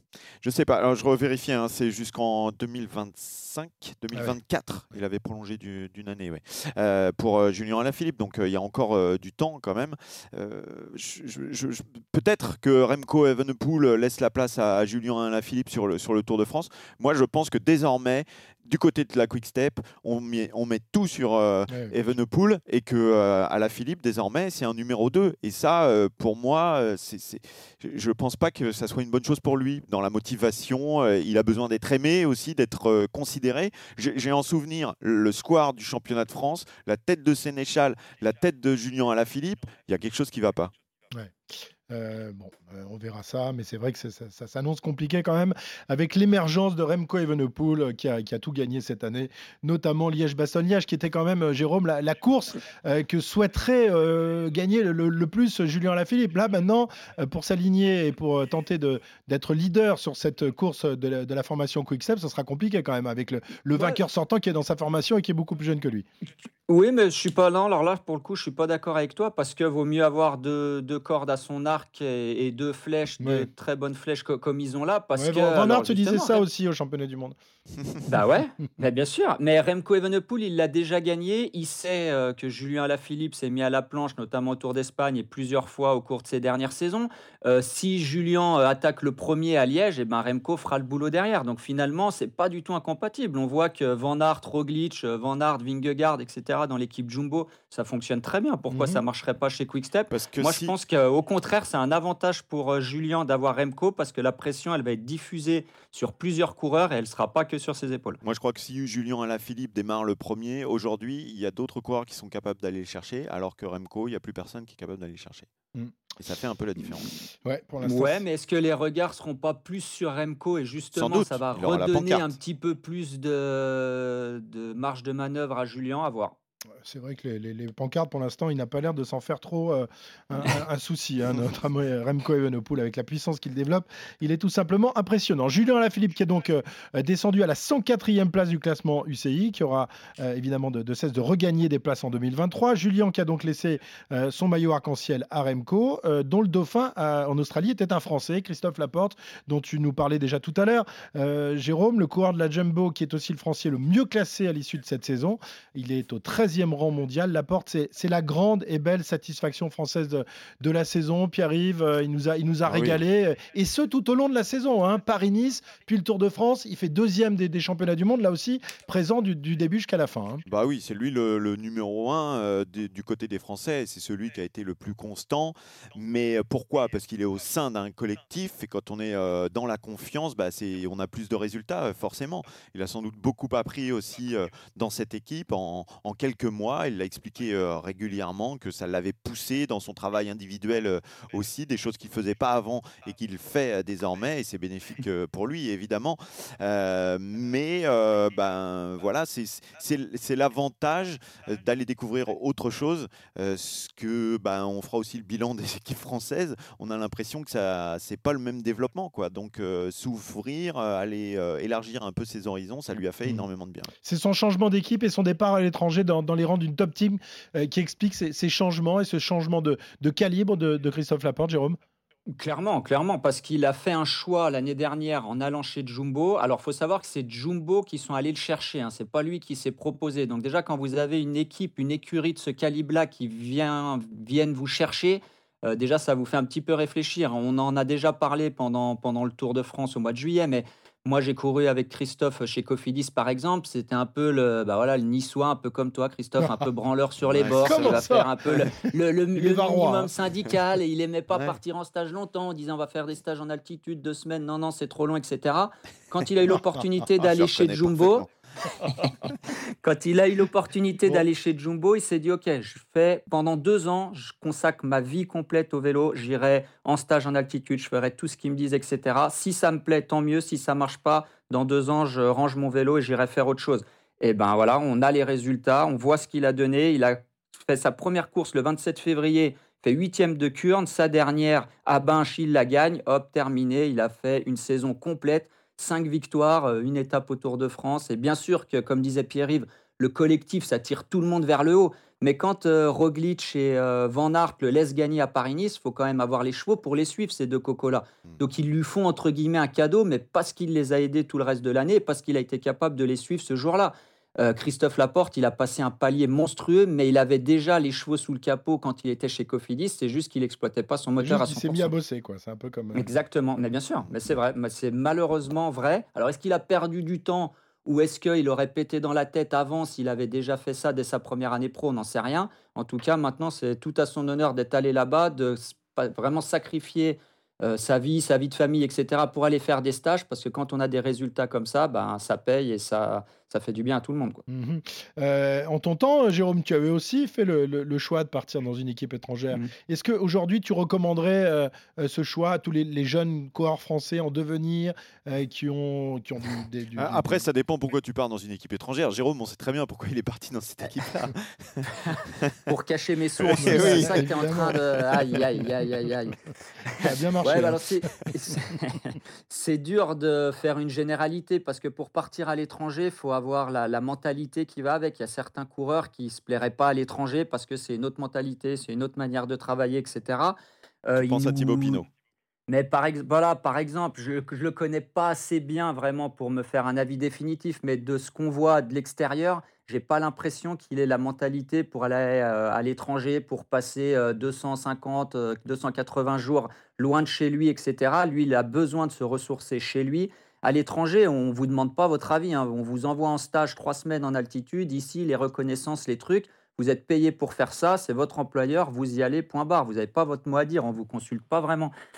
je sais pas. Alors, je revérifiais. hein, c'est jusqu'en 2025, 2024. Il avait prolongé du- d'une année, ouais. Euh, pour euh, Julien Alaphilippe. Donc, euh, il y a encore euh, du temps quand même. Peut-être que Remco Evenepoel laisse la place à, à Julien Alaphilippe sur le, sur le Tour de France. Moi, je pense que désormais, du côté de la Quick Step, on met, on met tout sur euh, Ouais. Evenepoel et que euh, Alaphilippe désormais c'est un numéro 2 et ça euh, pour moi c'est, je pense pas que ça soit une bonne chose pour lui dans la motivation euh, il a besoin d'être aimé aussi d'être euh, considéré. J'ai, en souvenir le square du championnat de France la tête de Sénéchal la tête de Julien Alaphilippe. Il y a quelque chose qui va pas Euh, bon, euh, on verra ça, mais c'est vrai que ça, ça s'annonce compliqué quand même avec l'émergence de Remco Evenepoel euh, qui a, qui a tout gagné cette année, notamment Liège-Bastogne-Liège, qui était quand même, Jérôme, la, la course que souhaiterait gagner le, plus Julien Lafilippe. Là, maintenant, pour s'aligner et pour tenter d'être leader sur cette course de la, de la formation Quick-Step, ce sera compliqué quand même avec le, vainqueur sortant qui est dans sa formation et qui est beaucoup plus jeune que lui. Oui, mais je suis pas là. Alors là, pour le coup, je suis pas d'accord avec toi parce que vaut mieux avoir deux, deux cordes à son arc et, et deux flèches, Ouais. deux très bonnes flèches co- comme ils ont là. Parce Ouais, que Van alors, Aert disait ça aussi au championnat du monde. Bah ouais, mais bien sûr. Mais Remco Evenepoel, il l'a déjà gagné. Il sait euh, que Julien Alaphilippe s'est mis à la planche, notamment au Tour d'Espagne et plusieurs fois au cours de ces dernières saisons. Euh, si Julien euh, attaque le premier à Liège, et ben Remco fera le boulot derrière. Donc finalement, c'est pas du tout incompatible. On voit que Van Aert, Roglic, Van Aert, Vingegaard, etc. dans l'équipe Jumbo, ça fonctionne très bien. Pourquoi Mhm. ça marcherait pas chez Quickstep? Parce que Moi, si- je pense qu'au contraire, contraire, c'est un avantage pour euh, Julien d'avoir Remco parce que la pression, elle va être diffusée sur plusieurs coureurs et elle ne sera pas que sur ses épaules. Moi, je crois que si Julien Alaphilippe démarre le premier, aujourd'hui, il y a d'autres coureurs qui sont capables d'aller le chercher, alors que Remco, il n'y a plus personne qui est capable d'aller le chercher. Mm. Et ça fait un peu la différence. Ouais, pour l'instant. Ouais, mais est-ce que les regards seront pas plus sur Remco et justement doute, ça va redonner un petit peu plus de, de marge de manœuvre à Julien à voir. C'est vrai que les, les- les pancartes, pour l'instant, il n'a pas l'air de s'en faire trop euh, un, souci, hein, notre ami Remco Evenepoel, avec la puissance qu'il développe. Il est tout simplement impressionnant. Julien Alaphilippe, qui est donc euh, descendu à la 104e place du classement UCI, qui aura euh, évidemment de, de cesse de regagner des places en 2023. Julien, qui a donc laissé euh, son maillot arc-en-ciel à Remco, euh, dont le dauphin euh, en Australie était un Français, Christophe Laporte, dont tu nous parlais déjà tout à l'heure. Euh, Jérôme, le coureur de la Jumbo, qui est aussi le Français le mieux classé à l'issue de cette saison. Il est au 13e rang mondial. Laporte, c'est c'est la grande et belle satisfaction française de, de la saison. Pierre-Yves, euh, il nous a, il nous a Ah oui. régalé. Et ce, tout au long de la saison. hein. Paris-Nice, puis le Tour de France. Il fait deuxième des, des championnats du monde, là aussi, présent du, du début jusqu'à la fin. hein. Bah oui, c'est lui le, le numéro un euh, du côté des Français. C'est celui qui a été le plus constant. Mais euh, pourquoi? Parce qu'il est au sein d'un collectif et quand on est euh, dans la confiance, bah c'est, on a plus de résultats euh, forcément. Il a sans doute beaucoup appris aussi euh, dans cette équipe en, en quelques mois. Il l'a expliqué euh, régulièrement que ça l'avait poussé dans son travail individuel euh, aussi, des choses qu'il faisait pas avant et qu'il fait désormais. Et c'est bénéfique pour lui évidemment. Mais ben voilà, c'est l'avantage d'aller découvrir autre chose. ce que ben on fera aussi le bilan des équipes françaises. On a l'impression que ça c'est pas le même développement quoi. Donc s'ouvrir, aller élargir un peu ses horizons, ça lui a fait Mhm. énormément de bien. C'est son changement d'équipe et son départ à l'étranger dans, dans les rangs d'une top team euh, qui explique ces, changements et ce changement de, calibre de, de Christophe Laporte, Jérôme? Clairement, clairement, parce qu'il a fait un choix l'année dernière en allant chez Jumbo. Alors, faut savoir que c'est Jumbo qui sont allés le chercher. Hein. C'est pas lui qui s'est proposé. Donc déjà, quand vous avez une équipe, une écurie de ce calibre-là qui vient, viennent vous chercher, euh, déjà, ça vous fait un petit peu réfléchir. On en a déjà parlé pendant, pendant le Tour de France au mois de juillet, mais moi, j'ai couru avec Christophe chez Cofidis, par exemple. C'était un peu le, bah voilà, le niçois, un peu comme toi, Christophe, un peu branleur sur les Ouais, bords. Il va faire un peu le, le, le- Il le est varois, minimum hein. syndical et il aimait pas Ouais. partir en stage longtemps en disant on va faire des stages en altitude deux semaines. Non, non, c'est trop long, etc. Quand il a eu l'opportunité d'aller chez Jumbo. quand il a eu l'opportunité Bon. d'aller chez Jumbo, il s'est dit ok, je fais pendant deux ans, je consacre ma vie complète au vélo. J'irai en stage en altitude, je ferai tout ce qu'ils me disent, etc. Si ça me plaît, tant mieux. Si ça marche pas, dans deux ans, je range mon vélo et j'irai faire autre chose. Et ben voilà, on a les résultats, on voit ce qu'il a donné. Il a fait sa première course le 27 février, fait huitième de Kurn. Sa dernière à Binche, il la gagne. Hop, terminé. Il a fait une saison complète, cinq victoires, euh, une étape au Tour de France. Et bien sûr que, comme disait Pierre-Yves, le collectif, ça tire tout le monde vers le haut. Mais quand euh, Roglic et euh, Van Aert le laissent gagner à Paris-Nice, il faut quand même avoir les chevaux pour les suivre, ces deux cocos-là. Mm. Donc ils lui font entre guillemets un cadeau, mais parce qu'il les a aidés tout le reste de l'année, parce qu'il a été capable de les suivre ce jour-là. Euh, Christophe Laporte, il a passé un palier monstrueux, mais il avait déjà les chevaux sous le capot quand il était chez Cofidis. C'est juste qu'il exploitait pas son moteur à Juste, 100%. il s'est mis à bosser, quoi. C'est un peu comme. euh, Exactement, mais bien sûr, mais c'est vrai, mais c'est malheureusement vrai. Alors est-ce qu'il a perdu du temps ou est-ce qu'il aurait pété dans la tête avant s'il avait déjà fait ça dès sa première année pro? On n'en sait rien. En tout cas, maintenant, c'est tout à son honneur d'être allé là-bas, de vraiment sacrifier euh, sa vie, sa vie de famille, etc. pour aller faire des stages, parce que quand on a des résultats comme ça, ben, ça paye et ça, ça fait du bien à tout le monde. Quoi. Mhm. Euh, en ton temps, Jérôme, tu avais aussi fait le, le- le choix de partir dans une équipe étrangère. Mhm. Est-ce qu'aujourd'hui, tu recommanderais euh, euh, ce choix à tous les, les jeunes coureurs français en devenir euh, qui ont, qui ont du, des- du- Ah, du- Après, ça dépend pourquoi tu pars dans une équipe étrangère. Jérôme, on sait très bien pourquoi il est parti dans cette équipe-là. Pour cacher mes sources, Oui, c'est oui, ça que tu es en train de... Aïe, aïe, aïe, aïe, aïe. Ça a bien marché. Ouais, bah hein. c'est dur de faire une généralité parce que pour partir à l'étranger, il faut avoir la, la mentalité qui va avec. Il y a certains coureurs qui ne se plairaient pas à l'étranger parce que c'est une autre mentalité, c'est une autre manière de travailler, etc. Euh, Je pense à Thibaut Pinot? Mais par, ex- voilà, par exemple, je ne le connais pas assez bien vraiment pour me faire un avis définitif, mais de ce qu'on voit de l'extérieur, j'ai pas l'impression qu'il ait la mentalité pour aller euh, à l'étranger, pour passer euh, 250, euh, 280 jours loin de chez lui, etc. Lui, il a besoin de se ressourcer chez lui. À l'étranger, on ne vous demande pas votre avis. hein. On vous envoie en stage trois semaines en altitude. Ici, les reconnaissances, les trucs, Vous êtes payé pour faire ça, c'est votre employeur, vous y allez, point barre. Vous n'avez pas votre mot à dire, on ne vous consulte pas vraiment.